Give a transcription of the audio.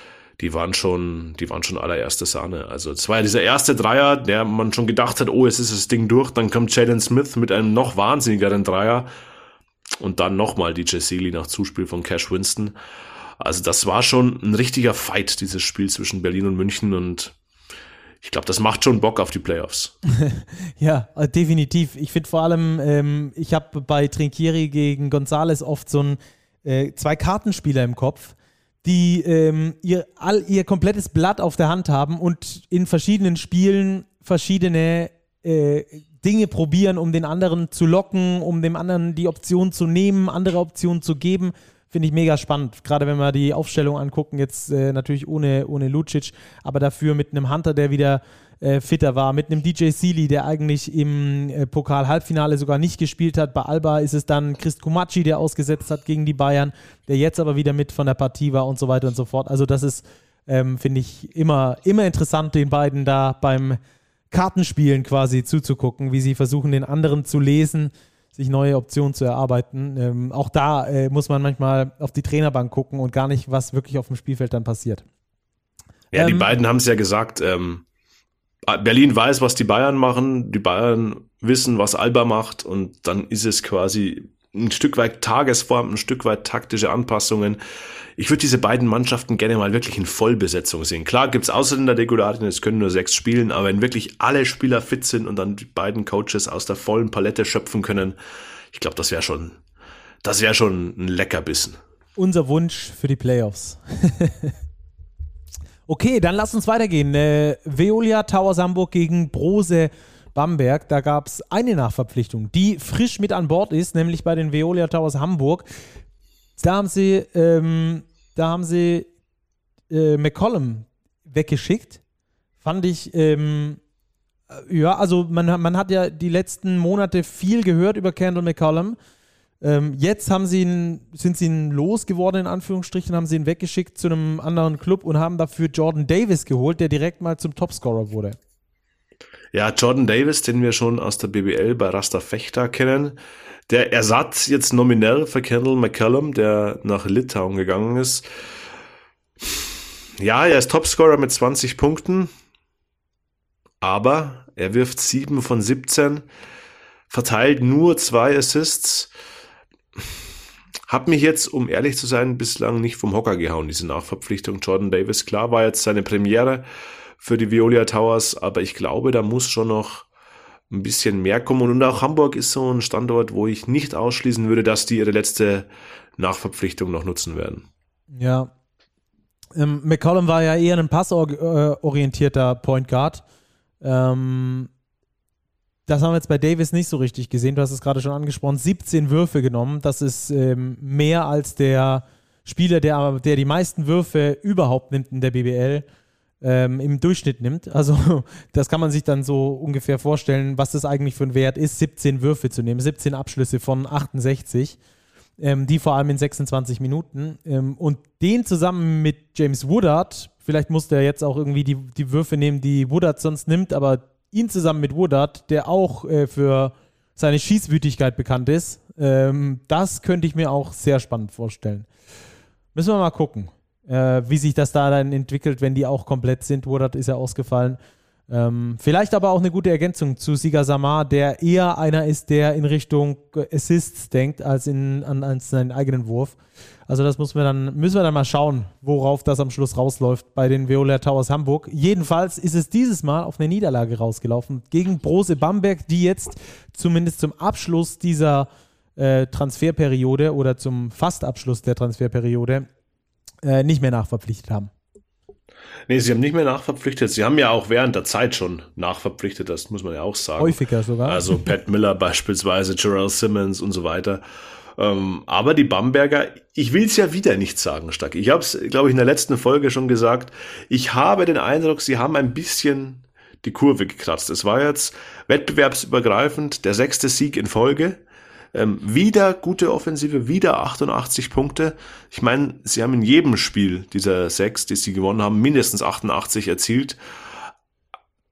die waren schon, die waren schon allererste Sahne. Also es war ja dieser erste Dreier, der man schon gedacht hat, oh, es ist das Ding durch. Dann kommt Jaden Smith mit einem noch wahnsinnigeren Dreier und dann nochmal DJ Sealy nach Zuspiel von Cash Winston. Also das war schon ein richtiger Fight, dieses Spiel zwischen Berlin und München und ich glaube, das macht schon Bock auf die Playoffs. ja, äh, definitiv. Ich finde vor allem, ähm, ich habe bei Trinkieri gegen Gonzales oft so ein, äh, zwei Kartenspieler im Kopf, die ähm, ihr, all, ihr komplettes Blatt auf der Hand haben und in verschiedenen Spielen verschiedene äh, Dinge probieren, um den anderen zu locken, um dem anderen die Option zu nehmen, andere Optionen zu geben. Finde ich mega spannend. Gerade wenn wir die Aufstellung angucken, jetzt äh, natürlich ohne, ohne Lucic, aber dafür mit einem Hunter, der wieder äh, fitter war, mit einem DJ Sealy, der eigentlich im äh, Pokal-Halbfinale sogar nicht gespielt hat. Bei Alba ist es dann Christ Kumaci, der ausgesetzt hat gegen die Bayern, der jetzt aber wieder mit von der Partie war und so weiter und so fort. Also das ist, ähm, finde ich, immer, immer interessant, den beiden da beim Kartenspielen quasi zuzugucken, wie sie versuchen, den anderen zu lesen sich neue Optionen zu erarbeiten. Ähm, auch da äh, muss man manchmal auf die Trainerbank gucken und gar nicht, was wirklich auf dem Spielfeld dann passiert. Ja, ähm, die beiden haben es ja gesagt. Ähm, Berlin weiß, was die Bayern machen. Die Bayern wissen, was Alba macht. Und dann ist es quasi ein Stück weit Tagesform, ein Stück weit taktische Anpassungen ich würde diese beiden Mannschaften gerne mal wirklich in Vollbesetzung sehen. Klar gibt's Ausländer Regularien, es können nur sechs spielen, aber wenn wirklich alle Spieler fit sind und dann die beiden Coaches aus der vollen Palette schöpfen können, ich glaube, das wäre schon, das wäre schon ein Leckerbissen. Unser Wunsch für die Playoffs. okay, dann lass uns weitergehen. Äh, Veolia Towers Hamburg gegen Brose Bamberg. Da gab es eine Nachverpflichtung, die frisch mit an Bord ist, nämlich bei den Veolia Towers Hamburg. Da haben sie ähm, da haben sie äh, McCollum weggeschickt. Fand ich, ähm, äh, ja, also man, man hat ja die letzten Monate viel gehört über Kendall McCollum. Ähm, jetzt haben sie ihn, sind sie ihn losgeworden, in Anführungsstrichen, haben sie ihn weggeschickt zu einem anderen Club und haben dafür Jordan Davis geholt, der direkt mal zum Topscorer wurde. Ja, Jordan Davis, den wir schon aus der BBL bei Rasta Fechter kennen. Der Ersatz jetzt nominell für Kendall McCallum, der nach Litauen gegangen ist. Ja, er ist Topscorer mit 20 Punkten, aber er wirft 7 von 17, verteilt nur zwei Assists. Hab mich jetzt, um ehrlich zu sein, bislang nicht vom Hocker gehauen, diese Nachverpflichtung. Jordan Davis, klar, war jetzt seine Premiere für die Violia Towers, aber ich glaube, da muss schon noch ein bisschen mehr kommen. Und auch Hamburg ist so ein Standort, wo ich nicht ausschließen würde, dass die ihre letzte Nachverpflichtung noch nutzen werden. Ja. Ähm, McCollum war ja eher ein passorientierter Point Guard. Ähm, das haben wir jetzt bei Davis nicht so richtig gesehen. Du hast es gerade schon angesprochen. 17 Würfe genommen. Das ist ähm, mehr als der Spieler, der, der die meisten Würfe überhaupt nimmt in der BBL ähm, im Durchschnitt nimmt. Also das kann man sich dann so ungefähr vorstellen, was das eigentlich für ein Wert ist, 17 Würfe zu nehmen, 17 Abschlüsse von 68, ähm, die vor allem in 26 Minuten. Ähm, und den zusammen mit James Woodard, vielleicht muss der jetzt auch irgendwie die, die Würfe nehmen, die Woodard sonst nimmt, aber ihn zusammen mit Woodard, der auch äh, für seine Schießwütigkeit bekannt ist, ähm, das könnte ich mir auch sehr spannend vorstellen. Müssen wir mal gucken äh, wie sich das da dann entwickelt, wenn die auch komplett sind. Woodard ist ja ausgefallen. Ähm, vielleicht aber auch eine gute Ergänzung zu Siga Samar, der eher einer ist, der in Richtung Assists denkt, als in, an, an seinen eigenen Wurf. Also das muss wir dann, müssen wir dann mal schauen, worauf das am Schluss rausläuft bei den Viola Towers Hamburg. Jedenfalls ist es dieses Mal auf eine Niederlage rausgelaufen gegen Brose Bamberg, die jetzt zumindest zum Abschluss dieser äh, Transferperiode oder zum Fastabschluss der Transferperiode äh, nicht mehr nachverpflichtet haben. Nee, sie haben nicht mehr nachverpflichtet. Sie haben ja auch während der Zeit schon nachverpflichtet, das muss man ja auch sagen. Häufiger sogar. Also Pat Miller beispielsweise, Gerald Simmons und so weiter. Ähm, aber die Bamberger, ich will es ja wieder nicht sagen, Stack. Ich habe es, glaube ich, in der letzten Folge schon gesagt. Ich habe den Eindruck, sie haben ein bisschen die Kurve gekratzt. Es war jetzt wettbewerbsübergreifend der sechste Sieg in Folge. Ähm, wieder gute Offensive, wieder 88 Punkte. Ich meine, sie haben in jedem Spiel dieser sechs, die sie gewonnen haben, mindestens 88 erzielt